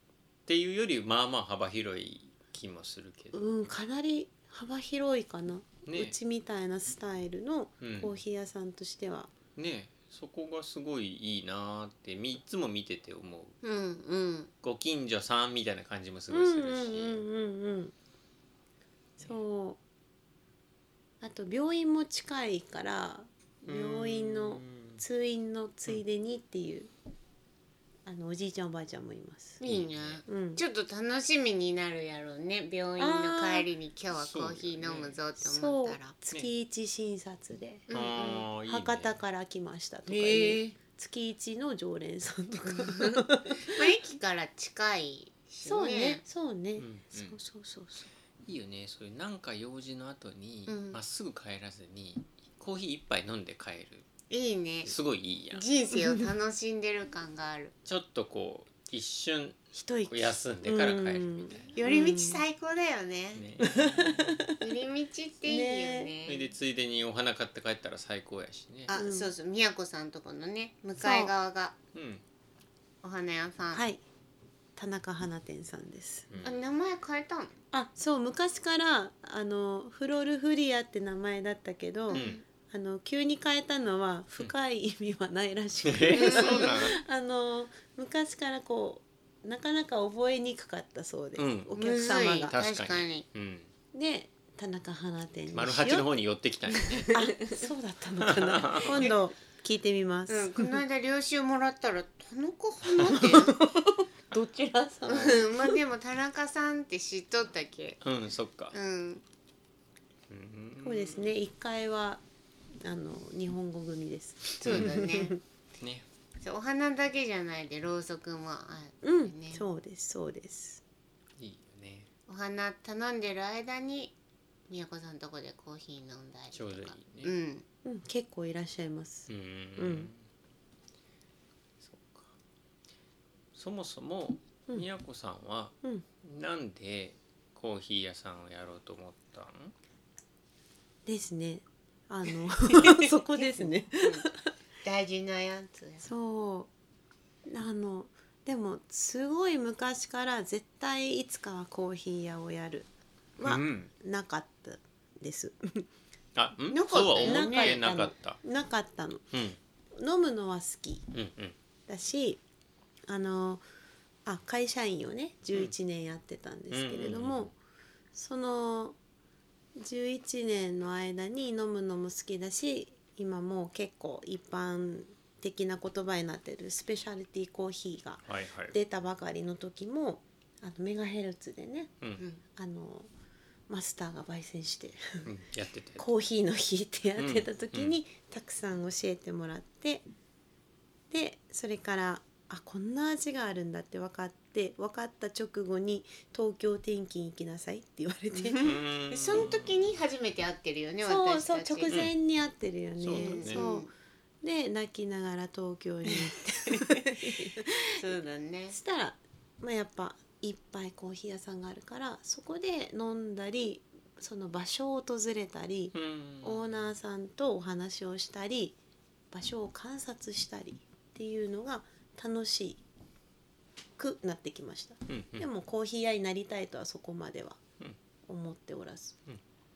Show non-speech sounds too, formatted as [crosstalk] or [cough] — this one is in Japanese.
ていうよりまあまあ幅広い気もするけど、うんかなり幅広いかな、ねうちみたいなスタイルのうんコーヒー屋さんとしては、ねそこがすごいいいなーってみいつも見てて思ううんうんご近所さんみたいな感じもすうん、ごいすうんるし、うんうんうんそうあと病院も近いから病院のうん通院のついでにっていうあのおじいちゃんおばあちゃんもいます。いいねうん、ちょっと楽しみになるやろうね病院の帰りに今日はコーヒー飲むぞって思そっうたら月一診察で、うんうんあーいいね博多から来ましたとか、へいうえ月一の常連さんとか。まあ駅から近いしそうねね、そうね、んうんそうそうそうそう。いいよねそういうなんか用事の後にうんまっすぐ帰らずにコーヒー一杯飲んで帰いいねるすごいいいやん人生を楽しんでる感があるちょっとこう一瞬一息。休んでから帰るみたい寄り道最高だよねなね寄り道っていいよそれねでついでにお花買って帰ったら最高やしねあうんそうそう宮子さんとこのね向かい側がうんお花屋さん、はい。田中花店さんです。うんあ名前変えたのあ、そう昔からあのフロールフリアって名前だったけど、うんあの急に変えたのは深い意味はないらしえくて、ーそうなの [laughs] あの昔からこうなかなか覚えにくかったそうで、うんお客様むがずい確かに確かにうんで田中花店にしよう丸八の方に寄ってきたんやねあそうだったのか [laughs] な今度聞いてみます、うん、この間領収もらったら「田中花店 [laughs] どちらさん」うんまあでも田中さんって知っとったけうんそっかうんうんそうですね一階はあの日本語組ですそうだねねそうお花だけじゃないでろうそくもあうん、ねそうですそうですいいよねお花頼んでる間に宮子さんとこでコーヒー飲んだりちょとうどいかいねうんうん結構いらっしゃいまう、すんうんそうかそもそもうんみやこさんはうんなんでコーヒー屋さんをやろうと思ったんですねあ [laughs] のそこですね大事なやつそうあのでもすごい昔から絶対いつかはコーヒー屋をやるはうんなかったです、あんなかったそうはよね思ってなかったなかったのうん飲むのは好きうんうんだしあのあ会社員をね11年やってたんですけれども、うんうんうんその11年の間に飲むのも好きだし今もう結構一般的な言葉になってるスペシャリティコーヒーがはいはい出たばかりの時もあのメガヘルツでねうんうんあのマスターが焙煎してうんやっててコーヒーの日ってやってたう時んうに、たくさん教えてもらってでそれからあこんな味があるんだって分かって分かった直後に東京転勤行きなさいって言われて。うでんその時に初めて会ってるよねそう私そうたち直前に会ってるよね。そうだねそうで泣きながら東京に行ってそうだねそしたら、まあ、やっぱいっぱいコーヒー屋さんがあるからそこで飲んだりその場所を訪れたり、うんオーナーさんとお話をしたり場所を観察したりっていうのが楽しくなってきました、うんうんでもコーヒー屋になりたいとはそこまではうん思っておらず、うん